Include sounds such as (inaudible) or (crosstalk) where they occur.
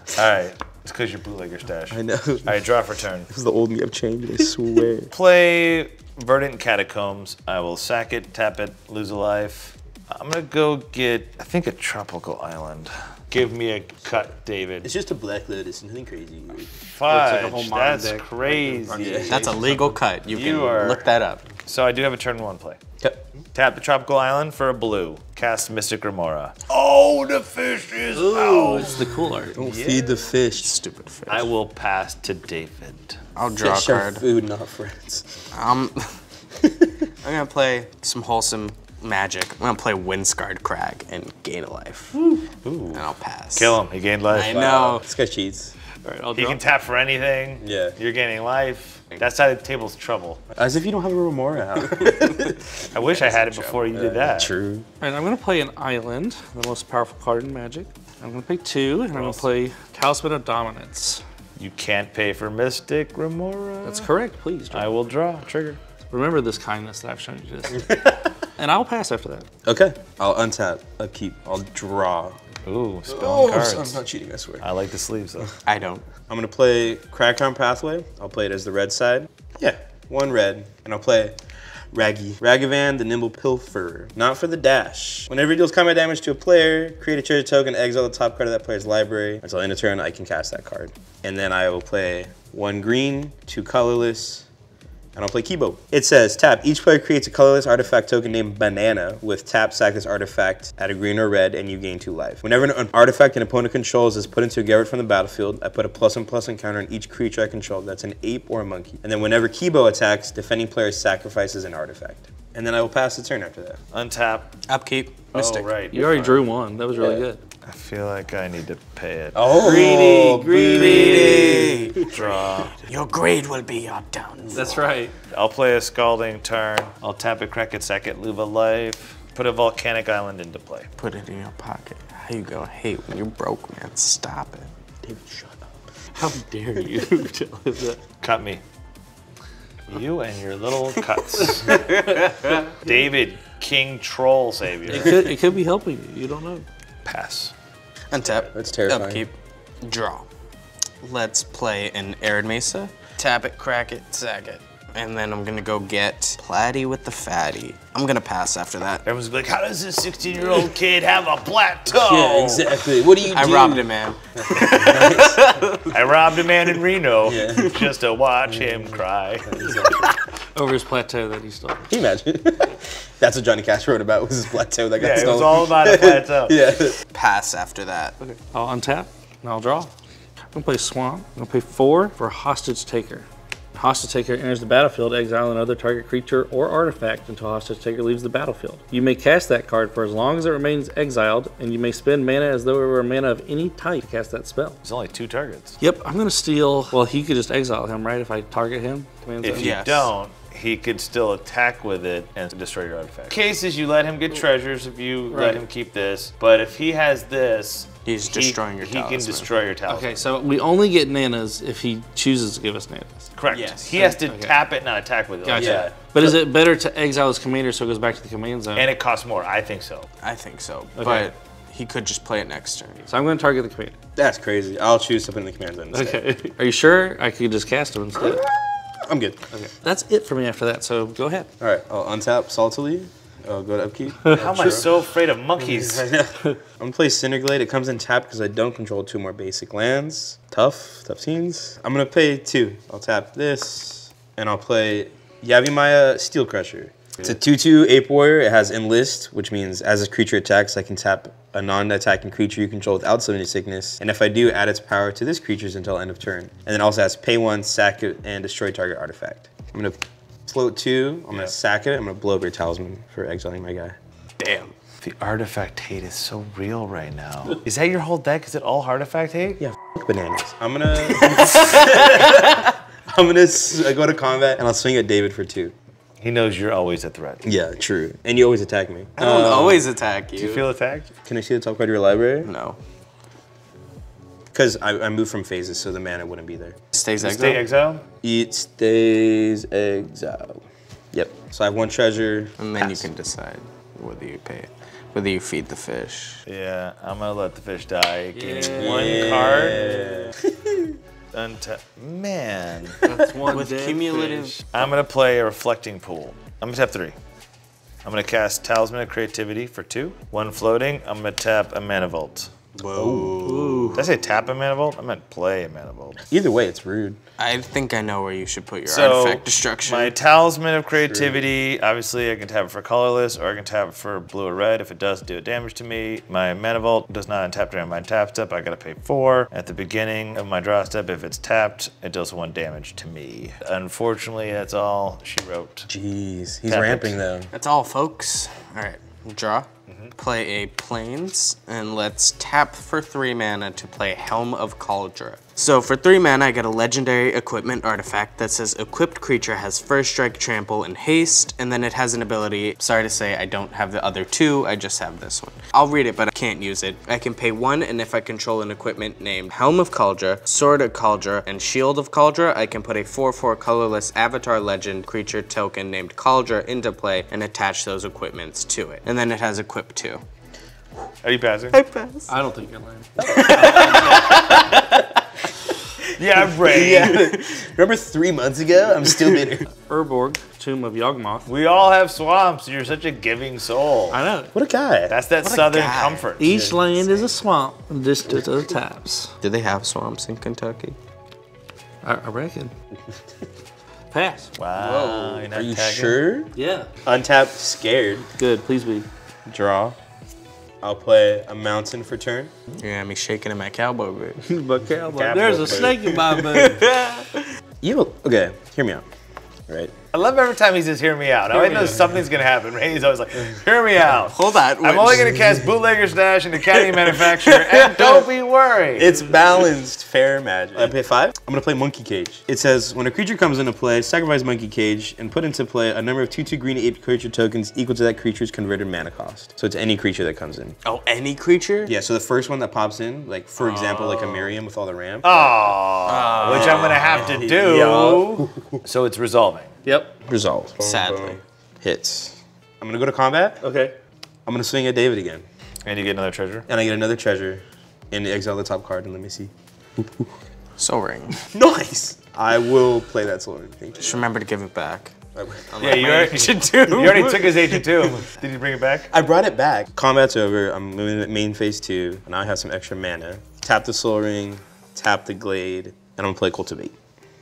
right. It's because you're bootlegger stash. I know. All right, draw for turn. This is the old me. I've changed. I swear. (laughs) Play Verdant Catacombs. I will sack it, tap it, lose a life. I'm gonna go get, I think, a tropical island. Give me a cut, David. it's just a black lotus. Nothing crazy. Fudge, a whole that's deck. crazy. That's a legal cut. You, You can are- look that up. So I do have a turn one play. Yep. Tap the tropical island for a blue. Cast Mystic Remora. Oh, the fish is Oh, it's the cool art. Don't feed the fish. Stupid fish. I will pass to David. I'll draw a Fish are card. food, not friends. Um, (laughs) I'm gonna play some wholesome magic. I'm gonna play Windscarred Crag and gain a life. And I'll pass. Kill him. He gained life. I know. This guy cheats. All right, I'll He draw. can tap for anything. Yeah. You're gaining life. That side of the table's trouble. As if you don't have a remora out. (laughs) I wish (laughs) I had it before you did uh, that. True. All right, I'm going to play an island, the most powerful card in Magic. I'm going to play two, and I'm going to play Talisman of Dominance. You can't pay for Mystic Remora. That's correct. Please draw. I will draw. Trigger. Remember this kindness that I've shown you this. (laughs) and I'll pass after that. Okay. I'll untap, upkeep. I'll draw. Ooh, spelling oh, cards. I'm not cheating. I swear. I like the sleeves though. (laughs) I don't. I'm gonna play Cragcrown Pathway. I'll play it as the red side. Yeah, one red, and I'll play Raggy. Ragavan, the Nimble Pilferer. Not for the dash. Whenever he deals combat damage to a player, create a treasure token, exile the top card of that player's library. Until end of turn, I can cast that card. And then I will play one green, two colorless, and I'll play Kibo. It says tap. Each player creates a colorless artifact token named Banana with tap sack this artifact at a green or red, and you gain two life. Whenever an artifact an opponent controls is put into a Garrett from the battlefield, I put a plus one plus one counter on each creature I control. That's an ape or a monkey. And then whenever Kibo attacks, defending player sacrifices an artifact. And then I will pass the turn after that. Untap. Upkeep. Oh, Mystic. Oh, right. You already drew one. That was really Yeah. good. I feel like I need to pay it. Oh, Greedy, greedy. Draw. Your grade will be your down. That's right. I'll play a Scalding Tarn. I'll tap a crack it, sack it, lose a life. Put a Volcanic Island into play. Put it in your pocket. How you gonna hate when you're broke, man? Stop it. David, shut up. How dare you (laughs) tell him that? Cut me. You and your little (laughs) cuts. (laughs) David, King Troll It Savior. could, it could be helping you. You don't know. Pass. Untap. That's terrifying. Upkeep. Draw. Let's play an Arid Mesa. Tap it, crack it, sack it. And then I'm gonna go get Platty with the fatty. I'm gonna pass after that. Everyone's like, how does this 16 year old kid have a plateau? Yeah, exactly. What do you I do? robbed a man. (laughs) I robbed a man in Reno Yeah. (laughs) just to watch him cry. (laughs) Over his plateau that he stole. Can you imagine? That's what Johnny Cash wrote about was his plateau that got Yeah, it was all about a plateau. yeah. Pass after that. Okay. I'll untap and I'll draw. I'm gonna play Swamp. I'm gonna pay four for Hostage Taker. Hostage Taker enters the battlefield, exile another target creature or artifact until Hostage Taker leaves the battlefield. You may cast that card for as long as it remains exiled, and you may spend mana as though it were a mana of any type to cast that spell. There's only two targets. Yep, I'm gonna steal. Well, he could just exile him, right? If I target him. Command If zone? you Yes. don't, he could still attack with it and destroy your artifact. Cases you let him get treasures if you let him keep this, but if he has this, He's he- destroying your He can destroy your talisman. Okay, so we only get nanas if he chooses to give us nanas. correct. Yes. He has to Okay. tap it, not attack with it. like Gotcha. that. But is it better to exile his commander so it goes back to the command zone? And it costs more. I think so. I think so. Okay. But he could just play it next turn. so I'm gonna target the commander. That's crazy. I'll choose to put in the command zone instead. Okay. (laughs) Are you sure? I could just cast him instead. (laughs) I'm good. Okay. That's it for me after that, so go ahead. All right, I'll untap Saltily. I'll go to upkeep. (laughs) How am I so afraid of monkeys? (laughs) I know. I'm gonna play Cinderglade. It comes in tap because I don't control two more basic lands. Tough, tough scenes. I'm gonna pay two. I'll tap this, and I'll play Yavimaya Steel Crusher. It's a 2-2 ape warrior. It has enlist, which means as a creature attacks, I can tap a non-attacking creature you control without summoning sickness. And if I do, add its power to this creature's until end of turn. And then also has pay one, sack it, and destroy target artifact. I'm gonna float two. I'm gonna sack it. I'm gonna blow up your talisman for exiling my guy. Damn. The artifact hate is so real right now. (laughs) Is that your whole deck? Is it all artifact hate? Yeah, f- bananas. I'm gonna. (laughs) I'm gonna go to combat and I'll swing at David for two. He knows you're always a threat. Yeah, true. And you always attack me. I don't Uh, always attack you. Do you feel attacked? Can I see the top card of your library? no. Because I, I moved from phases, so the mana wouldn't be there. Stays exiled. Stay exile? It stays exile. Yep. So I have one treasure. And then you can decide whether you pay it, whether you feed the fish. Yeah, I'm gonna let the fish die. Give Yeah. one card. (laughs) Unta- Man. That's one With dead cumulative- fish. I'm gonna play a reflecting pool. I'm gonna tap three. I'm gonna cast Talisman of Creativity for two. One floating. I'm gonna tap a Mana Vault. Whoa. Did I say tap a Mana Vault? I meant play a Mana Vault. Either way, it's rude. I think I know where you should put your So artifact destruction. my Talisman of Creativity, obviously I can tap it for colorless or I can tap it for blue or red if it does do damage to me. My Mana Vault does not untap during my tap step. I gotta pay four. At the beginning of my draw step, if it's tapped, it does one damage to me. Unfortunately, that's all she wrote. Jeez, he's Tap it. ramping though. That's all, folks. All right, draw. Play a plains, and let's tap for three mana to play Helm of Kaldra. So for three mana, I get a legendary equipment artifact that says equipped creature has first strike, trample, and haste, and then it has an ability. Sorry to say, I don't have the other two. I just have this one. I'll read it, but I can't use it. I can pay one, and if I control an equipment named Helm of Kaldra, Sword of Kaldra, and Shield of Kaldra, I can put a 4/4 colorless Avatar Legend creature token named Kaldra into play and attach those equipments to it. And then it has equip two. Are you passing? I pass. I don't think you're lying. (laughs) Yeah, Ray. (laughs) Yeah. Remember three months ago? I'm still (laughs) bitter. Urborg, Tomb of Yawgmoth. We all have swamps. You're such a giving soul. I know. What a guy. That's that a southern comfort. Each land is a swamp, just to the taps. Do they have swamps in Kentucky? I, I reckon. Pass. Wow. You're you tagging? sure? Yeah. Untapped, scared. Good. Please be. Draw. I'll play a mountain for turn. You got me shaking in my cowboy boot. (laughs) But cowboy, Capital there's a snake in my (laughs) boot. (laughs) You okay? Hear me out. Right. I love every time he says, hear me out. I always know something's going to happen. Ray's always like, hear me out. Hold on. I'm only going to cast Bootlegger's Dash into Caddy (laughs) Manufacturer, and don't be worried. It's balanced, fair magic. I pay five. I'm gonna play Monkey Cage. It says when a creature comes into play, sacrifice Monkey Cage and put into play a number of two-two green ape creature tokens equal to that creature's converted mana cost. So it's any creature that comes in. Oh, any creature? Yeah. So the first one that pops in, like for example, like a oh. Miirym with all the ramp. Aww, which I'm going to have to do. So it's resolving. Yep. Resolved. Sadly. Hits. I'm gonna go to combat. Okay. I'm gonna swing at David again, And you get another treasure. and I get another treasure, and exile the top card. And let me see. Sol Ring. (laughs) Nice. I will play that Sol Ring. Thank you. Just remember to give it back. Yeah, you already, (laughs) you already took his HA2. (laughs) Did you bring it back? I brought it back. Combat's over. I'm moving to main phase two. and Now I have some extra mana. Tap the Soul Ring, tap the Glade, and I'm gonna play Cultivate.